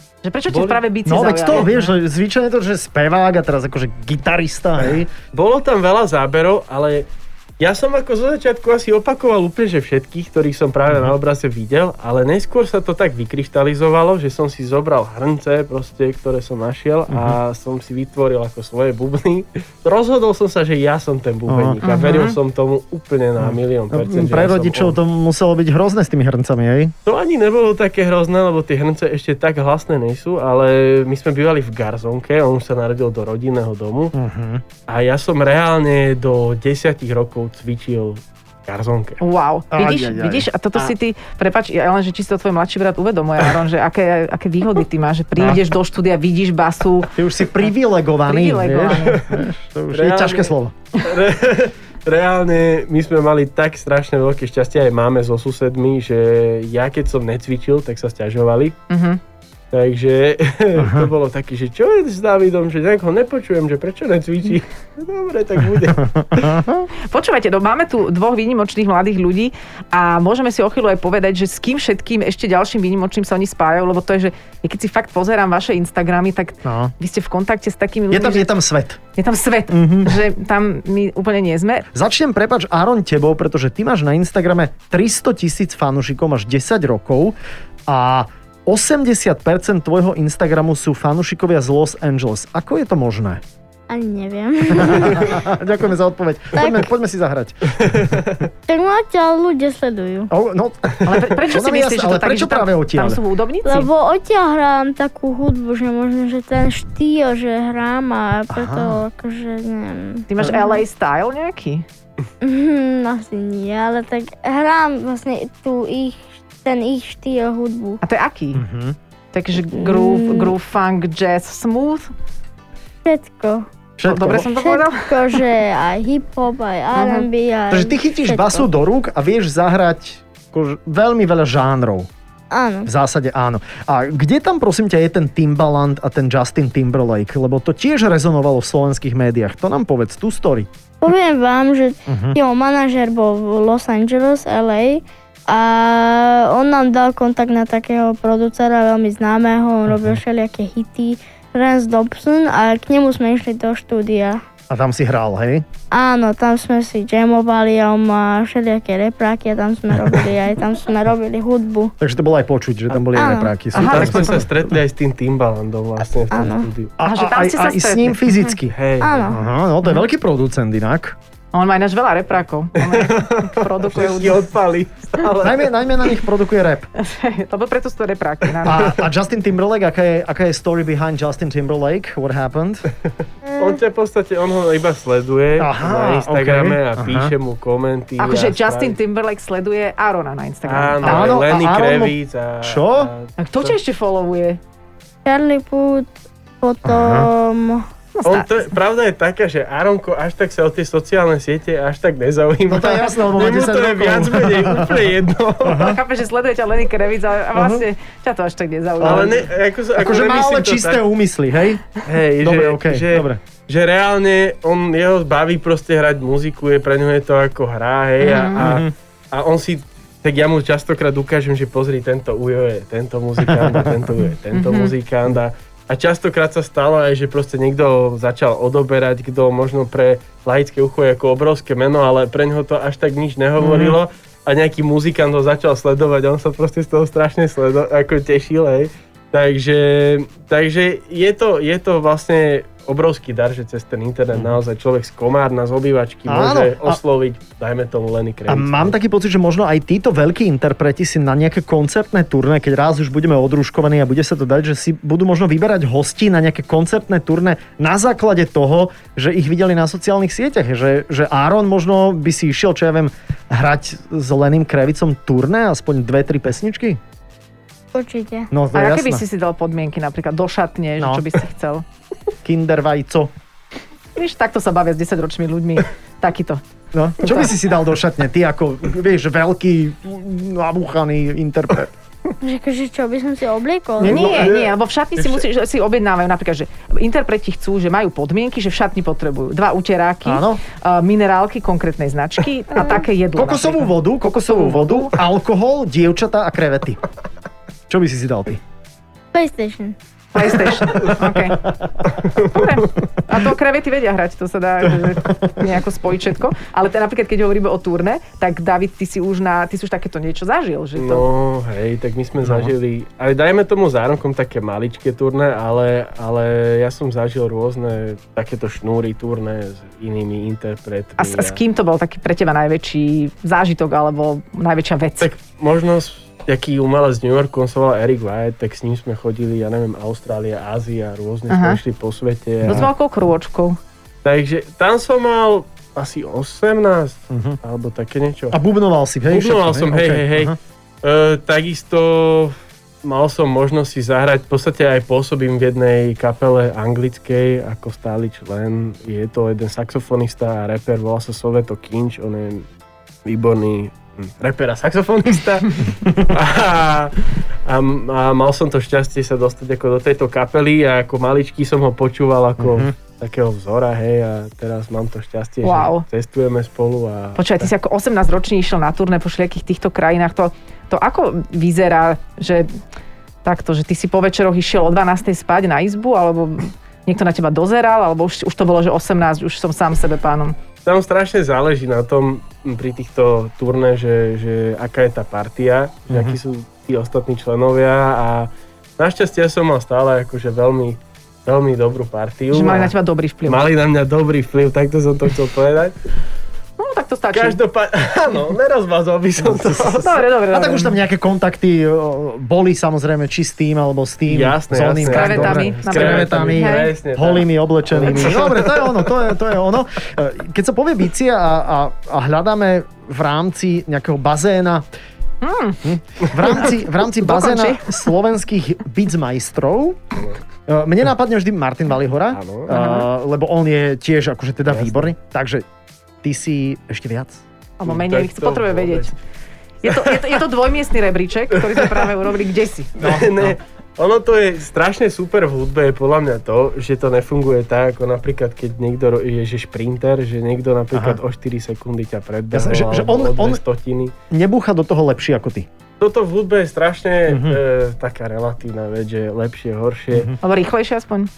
Že prečo ti Boli- práve bicie No veď zaujali? to, vieš, že zvyčajne to, že spevák a teraz akože gitarista, hej. Bolo tam veľa záberov, ale ja som ako zo začiatku asi opakoval úplne že všetkých, ktorých som práve na obraze videl, ale neskôr sa to tak vykryštalizovalo, že som si zobral hrnce, proste, ktoré som našiel Mhm. a som si vytvoril ako svoje bubny. Rozhodol som sa, že ja som ten bubeník a veril som tomu úplne na milión percent. Mhm. že Pre ja som on. rodičov to muselo byť hrozné s tými hrncami, hej. To ani nebolo také hrozné, lebo tie hrnce ešte tak hlasné nejsú, ale my sme bývali v Garzonke, on už sa narodil do rodinného domu Uh-huh. a ja som reálne do 10 rokov cvičil v Garzonke. Wow, Aj, aj, vidíš, aj. vidíš, a toto si ty, prepač, ja len, že či si to tvoj mladší brat uvedomuje, Aron, že aké, aké výhody ty máš, že prídeš do štúdia, vidíš basu, Ty už si privilegovaný, Privilegovaný. vieš. To už je Reálne. ťažké slovo. Re, reálne my sme mali tak strašne veľké šťastie, aj máme so susedmi, že ja keď som necvičil, tak sa stiažovali. Mhm. Takže to bolo také, že čo je s Davidom, že nejak ho nepočujem, že prečo necvičí. Dobre, tak bude. Počúvajte, no máme tu dvoch výnimočných mladých ľudí a môžeme si o chvíľu aj povedať, že s kým všetkým ešte ďalším výnimočným sa oni spájajú, lebo to je, že ja keď si fakt pozerám vaše Instagramy, tak No. vy ste v kontakte s takými Je ľuďmi, tam, že je Mhm. tam svet. je tam svet, že tam my úplne nie sme. Začnem, prepač, Áron, tebou, pretože ty máš na Instagrame 300 tisíc fanúšikov, máš 10 rokov a 80% tvojho Instagramu sú fanúšikovia z Los Angeles. Ako je to možné? Ani neviem. Ďakujeme za odpoveď. Poďme, poďme si zahrať. tak ma ťa ľudia sledujú. Oh, no, Ale pre, prečo To si nám je myslíš, jasné, že to ale tak, prečo že tam, práve odtiaľ? tam sú hudobníci? Lebo odtiaľ hrám takú hudbu, že možno, že ten štýl, že hrám a preto akože neviem. Ty máš LA style nejaký? Mhm, asi nie, ale tak hrám vlastne tu ich, ten ich štýl A hudbu. to je aký? Mhm. Takže groove, groove, funk, jazz, smooth. Všetko. všetko. Dobre som to povedal? Všetko, že aj hip-hop, aj R&B, aj Takže ty chytíš všetko. basu do rúk a vieš zahrať akože veľmi veľa žánrov. Áno. V zásade áno. A kde tam prosím ťa je ten Timbaland a ten Justin Timberlake? Lebo to tiež rezonovalo v slovenských médiách. To nám povedz, tú story. Poviem vám, že Mhm. jeho manažer bol v Los Angeles, LA a on nám dal kontakt na takého producera veľmi Mhm. známeho, on robil všelijaké hity, Rance Dobson a k nemu sme išli do štúdia. A tam si hral, hej? Áno, tam sme si jamovali, on má všelijaké repráky a tam sme robili aj tam sme robili hudbu. Takže to bolo aj počuť, že tam boli aj Áno. repráky. Super. Aha, tam sme sa stretli aj s tým Timbalandom vlastne v tom Áno. štúdiu. a, že tam a, ste sa a, i s ním stretli. Mhm. fyzicky. Hej, Áno. Aha, no to je veľký producent inak. On má ináč veľa reprákov. On aj produkuje všetky hudbu. odpali. Najmä, najmä na nich produkuje rap. Lebo preto sú to repráky. áno. A, a Justin Timberlake, aká je, aká je story behind Justin Timberlake? What happened? On ťa v podstate, on ho iba sleduje Aha, na Instagrame okej, a aha. píše mu komenty. Akože a Justin spraví- Timberlake sleduje Arona na Instagrame. Áno, Tak. Áno, áno a Aaron Lenny mu- Kravitz a... Čo? A kto ťa ešte followuje? Charlie Puth, potom... No, On stá- to, pravda je taká, že Aronko až tak sa o tie sociálne siete až tak No nezaujíma. to je jasné, lebo má Jemu 10 to je rokov. viac menej úplne jedno. Chápem, že sleduje ťa Lenny Kravitz ale- a vlastne ťa to až tak nezaujíma. Ale ne, ako, sa- Akože má myslím ale to čisté úmysly, hej? Hej, Dobre, že, okej, že, dobre. že reálne on jeho baví proste hrať muziku, je pre ňu je to ako hra, hej, a, a, Mhm, a on si, tak ja mu častokrát ukážem, že pozri, tento ujo je tento muzikant a tento ujo je Mhm. tento muzikant a, a častokrát sa stalo aj, že proste niekto začal odoberať, kto možno pre laické ucho je ako obrovské meno, ale pre ňoho to až tak nič nehovorilo Mhm. a nejaký muzikant ho začal sledovať, on sa proste z toho strašne sledo- ako tešil, hej. Takže, takže je, to, je to vlastne obrovský dar, že cez ten internet naozaj človek z Komárna, z obývačky Mhm. Áno, môže a- osloviť, dajme tomu Lenny A Kravitz. mám taký pocit, že možno aj títo veľkí interpreti si na nejaké koncertné turné, keď raz už budeme odruškovaní a bude sa to dať, že si budú možno vyberať hostí na nejaké koncertné turné na základe toho, že ich videli na sociálnych sieťach. Že, že Aaron možno by si išiel, čo ja viem, hrať s Leným Kravicom turné, aspoň dve, tri pesničky? Určite. No to je a aké by jasné. si si dal podmienky napríklad do šatne, No. no. čo by si chcel? Kinder vajco. Víš, takto sa bavia s 10-ročnými ľuďmi. Takýto. No, čo by si si dal do šatne? Ty ako, vieš, veľký, nabúchaný interpret. Že akože čo by som si obliekol? Nie, No, nie, nie. nie, lebo v šatni si, musíš, si objednávajú napríklad, že interpreti chcú, že majú podmienky, že v šatni potrebujú dva uteráky, Áno. a minerálky konkrétnej značky a také jedlo. Kokosovú napríklad. vodu, kokosovú vodu, alkohol, dievčatá a krevety. Čo by si si dal ty? PlayStation. PlayStation. Okay. Dobre. A to krevety vedia hrať, to sa dá akože, nejako spojiť všetko. Ale teda napríklad, keď hovoríme o turné, tak David, ty si už, na, ty si už takéto niečo zažil, že to... No hej, tak my sme no. zažili, ale dajme tomu zárokom také maličké turné, ale, ale ja som zažil rôzne takéto šnúry turné s inými interpretmi. A s, a s kým to bol taký pre teba najväčší zážitok alebo najväčšia vec? Tak možno s- taký umelec z New Yorku, on sa volal Eric White, tak s ním sme chodili, ja neviem, Austrália, Ázia, rôzne Aha. sme išli po svete. No a- s veľkou krôčkou. Takže tam som mal asi 18, Mhm. alebo také niečo. A bubnoval si, hej? Bubnoval všetko, som, OK, hej, hej, hej. aha. E, takisto mal som možnosť si zahrať, v podstate aj pôsobím v jednej kapele anglickej ako stály člen. Je to jeden saxofonista a reper, volá sa Soveto Kinch, on je výborný hm, reper a saxofonista. a, a, a mal som to šťastie sa dostať ako do tejto kapely a ako maličký som ho počúval ako Mhm. takého vzora, hej, a teraz mám to šťastie, Wow. že cestujeme spolu a... Počkaj, ty si ako 18 ročný išiel na turné po všelijakých týchto krajinách. To, to ako vyzerá, že takto, že ty si po večeroch išiel o 12. spať na izbu, alebo niekto na teba dozeral, alebo už, už to bolo, že 18, už som sám sebe pánom. tam strašne záleží na tom m, pri týchto turné, že, že aká je tá partia, mm-hmm. že akí sú tí ostatní členovia a našťastie ja som mal stále akože veľmi, veľmi dobrú partiu. Že mali a na teba dobrý vplyv. mali na mňa dobrý vplyv, takto som to chcel povedať. No tak to stačí. Každopádne, áno, nerozvazol by som to. No, Dobre, dobre, A dobre. tak už tam nejaké kontakty o, boli samozrejme, či s tým, alebo s tým. Jasné, s oným, S jasné. tak, krevetami, dobre. S napríklad. krevetami, Hej. presne tak. holými, oblečenými. Dobre, to je ono, to je, to je ono. E, Keď sa povie bicia a, a, a hľadáme v rámci nejakého bazéna, Hmm. Hm? v rámci, v rámci bazéna Dokonči. slovenských bicmajstrov, e, mne nápadne vždy Martin Valihora, Áno. e, lebo on je tiež akože teda Jasné. výborný, takže ty si ešte viac. Alebo menej, Tak chce to potrebuje vôbec. vedieť. Je to, je, to, je to dvojmiestný rebríček, ktorý sme práve urobili. Kde si? No, ne, ono to je strašne super v hudbe, je podľa mňa to, že to nefunguje tak, ako napríklad, keď niekto ro- je že šprinter, že niekto napríklad Aha. o 4 sekundy ťa predbehol, Jasné, že- že alebo on- o on- dve stotiny. Nebúcha do toho lepší ako ty. toto v hudbe je strašne Mhm. e, taká relatívna vec, že lepšie, horšie. Alebo rýchlejšie aspoň.